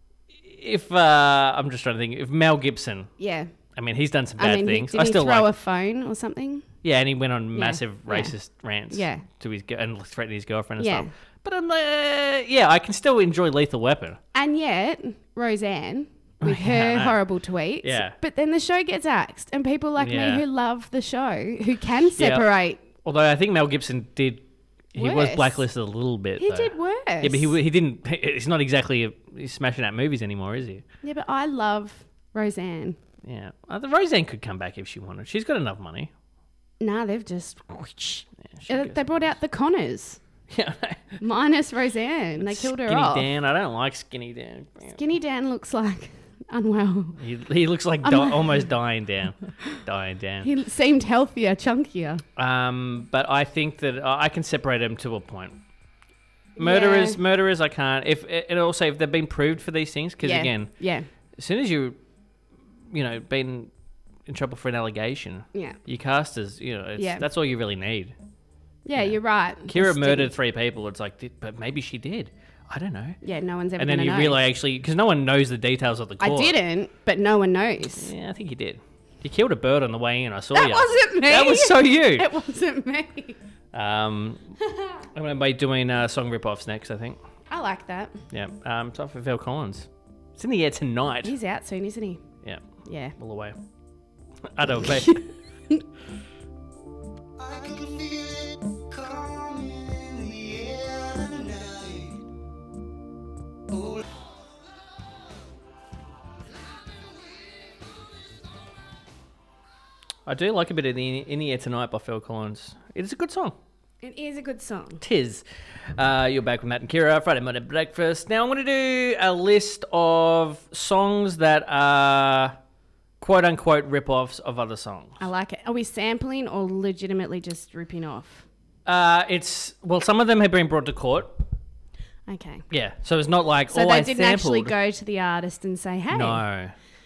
if uh, I'm just trying to think, if Mel Gibson, Yeah. I mean, he's done some bad I mean, he- things. did I he still throw like, a phone or something? yeah, and he went on massive yeah. racist rants, Yeah. to his gi- and threatened his girlfriend and Yeah. stuff. But I'm like, uh, yeah, I can still enjoy Lethal Weapon. And yet, Roseanne, with Oh, I her know. horrible tweets. Yeah. But then the show gets axed, and people like Yeah. me who love the show, who can separate, Although I think Mel Gibson did, he was Worse. blacklisted a little bit. he though. did worse. Yeah, but he he didn't. It's not exactly uh, he's smashing out movies anymore, is he? Yeah, but I love Roseanne. Yeah, uh, the Roseanne could come back if she wanted. She's got enough money. Nah, they've just. She Uh, goes- they brought out the Connors, yeah, I know. minus Roseanne. They killed her Skinny off. Dan. I don't like Skinny Dan. Skinny Dan looks like unwell. He, he looks like di- almost dying Dan. dying Dan. He seemed healthier, chunkier. Um, but I think that uh, I can separate them to a point. Murderers, Yeah. murderers. I can't. If and also if they've been proved for these things, because yeah. again, yeah, as soon as you, you know, been in trouble for an allegation, yeah, your casters, you know, it's, Yeah. that's all you really need. yeah. You're right. Kira Just murdered three people. It's like, "Did- but maybe she did. I don't know. didn't- Yeah, no one's ever. And then gonna you know. realize actually, because no one knows the details of the I court. didn't, but no one knows. Yeah, I think you did. You killed a bird on the way in. I saw That you. wasn't me. Oh, That was so you. It wasn't me. Um, I'm going to be doing uh, song rip-offs next. I think. I like that. Yeah. Um, time for Phil Collins. It's in the air tonight. He's out soon, isn't he? Yeah. Yeah. All the way. I don't know. I can feel it coming in the air tonight. I do like a bit of the in the air tonight by Phil Collins. It's a good song. It is a good song. Tis. Uh, you're back with Matt and Kira, Friday Morning Breakfast. Now I'm going to do a list of songs that are quote unquote rip offs of other songs. I like it. Are we sampling or legitimately just ripping off? Uh, it's, well, some of them have been brought to court. Okay. Yeah. So it's not like, So oh, they I didn't sampled. actually go to the artist and say, "Hey, No.